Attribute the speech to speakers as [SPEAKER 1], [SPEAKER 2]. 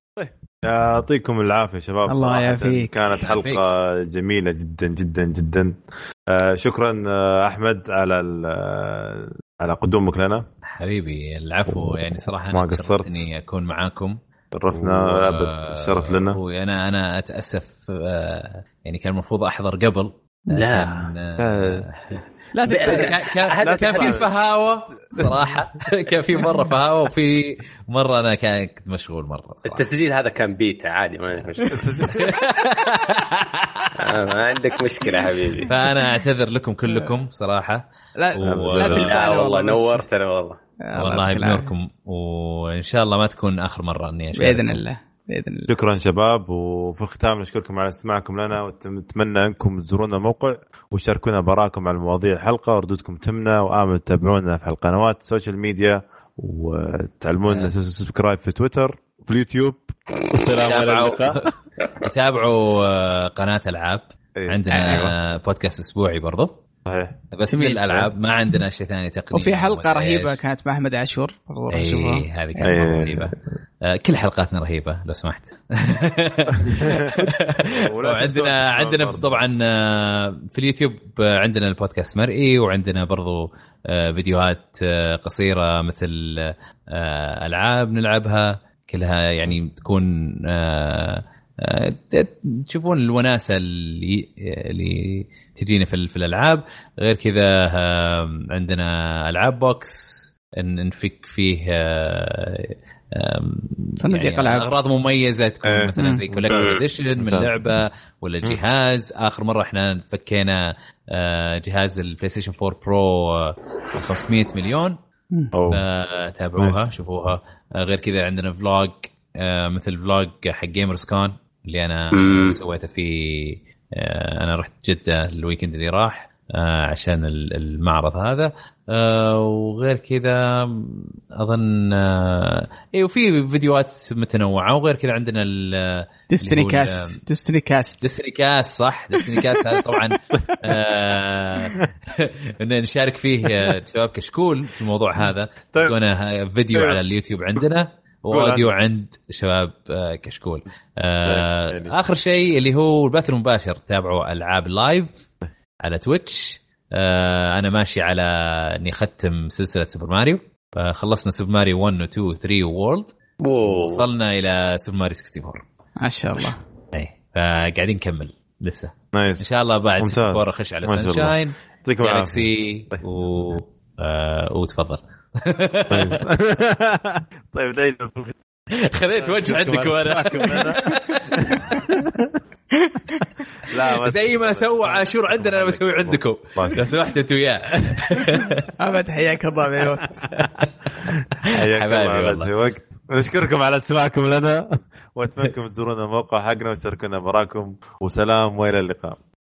[SPEAKER 1] طيب. يعطيكم العافية شباب.
[SPEAKER 2] الله يعافيك.
[SPEAKER 1] كانت حلقة جميلة جدا جدا جدا. آه شكرا آه، أحمد على آه، على قدومك لنا.
[SPEAKER 3] حبيبي العفو. يعني صراحة
[SPEAKER 1] ما قصرت.
[SPEAKER 3] اني أكون معاكم.
[SPEAKER 1] شرفنا و... أبد الشرف لنا.
[SPEAKER 3] وأنا أنا أتأسف آه، يعني كان المفروض أحضر قبل
[SPEAKER 4] لا.
[SPEAKER 3] لا. كان كان في فهاوة صراحة. كان في مرة فهاوة وفي مرة أنا كنت مشغول مرة صراحة.
[SPEAKER 4] التسجيل هذا كان بيتا عادي ما عندك مشكلة. ما عندك مشكلة حبيبي.
[SPEAKER 3] فأنا أعتذر لكم كلكم صراحة.
[SPEAKER 2] لا و... لا,
[SPEAKER 4] لا والله نورتنا والله.
[SPEAKER 3] والله بنوركم وإن شاء الله ما تكون آخر مرة إني
[SPEAKER 2] اشارك بإذن الله بإذن الله.
[SPEAKER 1] شكرا شباب وفي الختام نشكركم على استماعكم لنا ونتمنى أنكم تزورونا الموقع وشاركونا براءكم على مواضيع الحلقة وردودكم تهمنا وامل تتابعونا في القنوات السوشيال ميديا وتعلمونا سبسكرايب في تويتر في اليوتيوب.
[SPEAKER 3] والسلام عليكم. تابعوا آه، قناة ألعاب. إيه. عندنا أيوة. بودكاست أسبوعي برضو. صحيح. بس في الالعاب ما عندنا شيء ثاني تقني
[SPEAKER 2] وفي حلقة رهيبة كانت مع أحمد عاشور
[SPEAKER 3] اي هذه كانت أيه. رهيبة. آه كل حلقاتنا رهيبة لو سمحت. وعندنا عندنا طبعا آه، في اليوتيوب آه، عندنا البودكاست مرئي وعندنا برضو آه، فيديوهات قصيرة مثل ألعاب نلعبها. كلها يعني تكون تشوفون الوناسة اللي اللي تجينا في, في الألعاب. غير كذا عندنا ألعاب بوكس نفك فيه
[SPEAKER 2] صناديق يعني العاب
[SPEAKER 3] أغراض مميزة تكون أه مثلا زي كولكتر اديشن من لعبة ولا جهاز. آخر مرة إحنا فكينا آه، جهاز البلاي ستيشن 4 برو 500 مليون. تابعوها شوفوها. آه، غير كذا عندنا فلوج آه، مثل فلوج حق جيمرز كون اللي أنا سويته في آه، أنا رحت جدة الويكند اللي راح آه، عشان المعرض هذا. آه، وغير كذا أظن اي وفي فيديوهات متنوعة. وغير كذا عندنا
[SPEAKER 2] ديستني كاست ديستني كاست
[SPEAKER 3] ديستني كاست صح؟ ديستني كاست هذا طبعا نشارك فيه شباب كشكول في الموضوع هذا. طيب. فيديو طيب. على اليوتيوب عندنا. واوديو عند شباب آه، كشكول. آه طيب، يعني. آخر شيء اللي هو البث المباشر تابعوا ألعاب لايف على تويتش. آه أنا ماشي على إني أختم سلسلة سوبر ماريو. خلصنا سوبر ماريو 1 و 2 و 3 وورلد وصلنا إلى سوبر ماريو 64
[SPEAKER 2] ما شاء الله.
[SPEAKER 3] اي فقاعدين نكمل لسه.
[SPEAKER 1] نايس.
[SPEAKER 3] إن شاء الله بعد 64 اخش على سانشاين جالكسي و... آه وتفضل
[SPEAKER 1] طيب. طيب ليلى
[SPEAKER 3] خذيت وجه عندك وأنا. لا زي ما سوى عاشور عندنا أنا بسوي عندكم. لو سمحت أنت وياه.
[SPEAKER 2] أبد حياك الله في وقت
[SPEAKER 1] حياك الله في وقت. نشكركم على استماعكم لنا. وأتمنى تزورون الموقع حقنا وتشاركونا براكم. وسلام وإلى اللقاء.